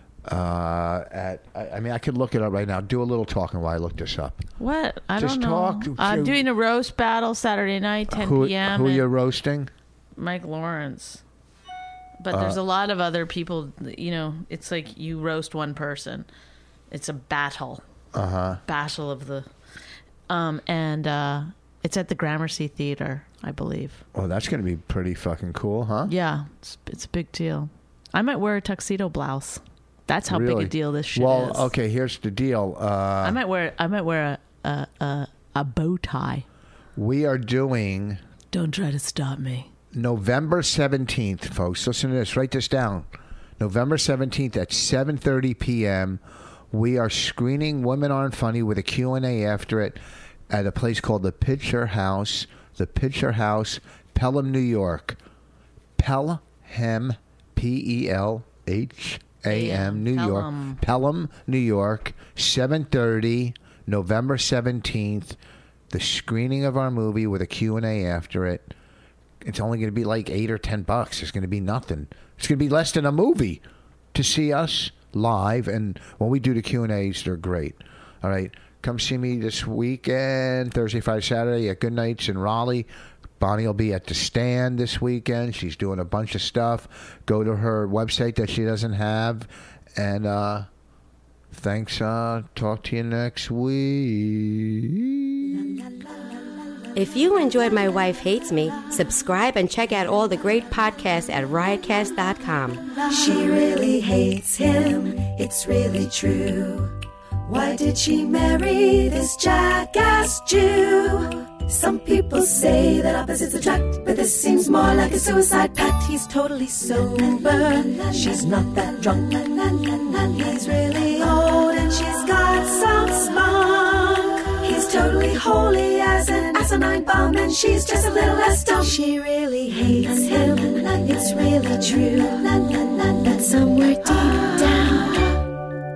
Uh, at I, I mean I could look it up right now. Do a little talking while I look this up. What? I Just don't know. talk to- I'm doing a roast battle Saturday night, 10 Who p.m. who at you're roasting? Mike Lawrence. But Uh, there's a lot of other people. that, You know, it's like you roast one person. It's a battle. Uh Uh-huh. huh. Battle of the, um, and uh, it's at the Gramercy Theater, I believe. Oh, that's gonna be pretty fucking cool, huh? Yeah, it's, it's a big deal. I might wear a tuxedo blouse. That's how Really? big a deal this shit well, uh, is. okay. Here's the deal. Uh, I might wear I might wear a a, a a bow tie. we are doing Don't try to stop me. November 17th, folks. Listen to this. Write this down. November 17th at 7:30 p.m. We are screening Women Aren't Funny with a Q&A after it at a place called The Picture House, The Picture House, Pelham, New York. Pelham, P E L H A M, New Pelham. York. Pelham, New York, 7:30, November 17th. The screening of our movie with a Q&A after it. It's only going to be like 8 or 10 bucks. It's going to be nothing. It's going to be less than a movie to see us live and when we do the Q&As, they're great. All right. Come see me this weekend, Thursday, Friday, Saturday at Good Nights in Raleigh. Bonnie will be at the stand this weekend. She's doing a bunch of stuff. Go to her website that she doesn't have. And uh, thanks. Uh, talk to you next week. If you enjoyed My Wife Hates Me, subscribe and check out all the great podcasts at riotcast.com. She really hates him, it's really true. Why did she marry this jackass Jew? Some people say that opposites attract, but this seems more like a suicide pact. He's totally sober, she's not that drunk. He's really old and she's got some spunk. He's totally holy as an asinine bomb, and she's just a little less dumb. She really hates him, it's really true. But somewhere deep down,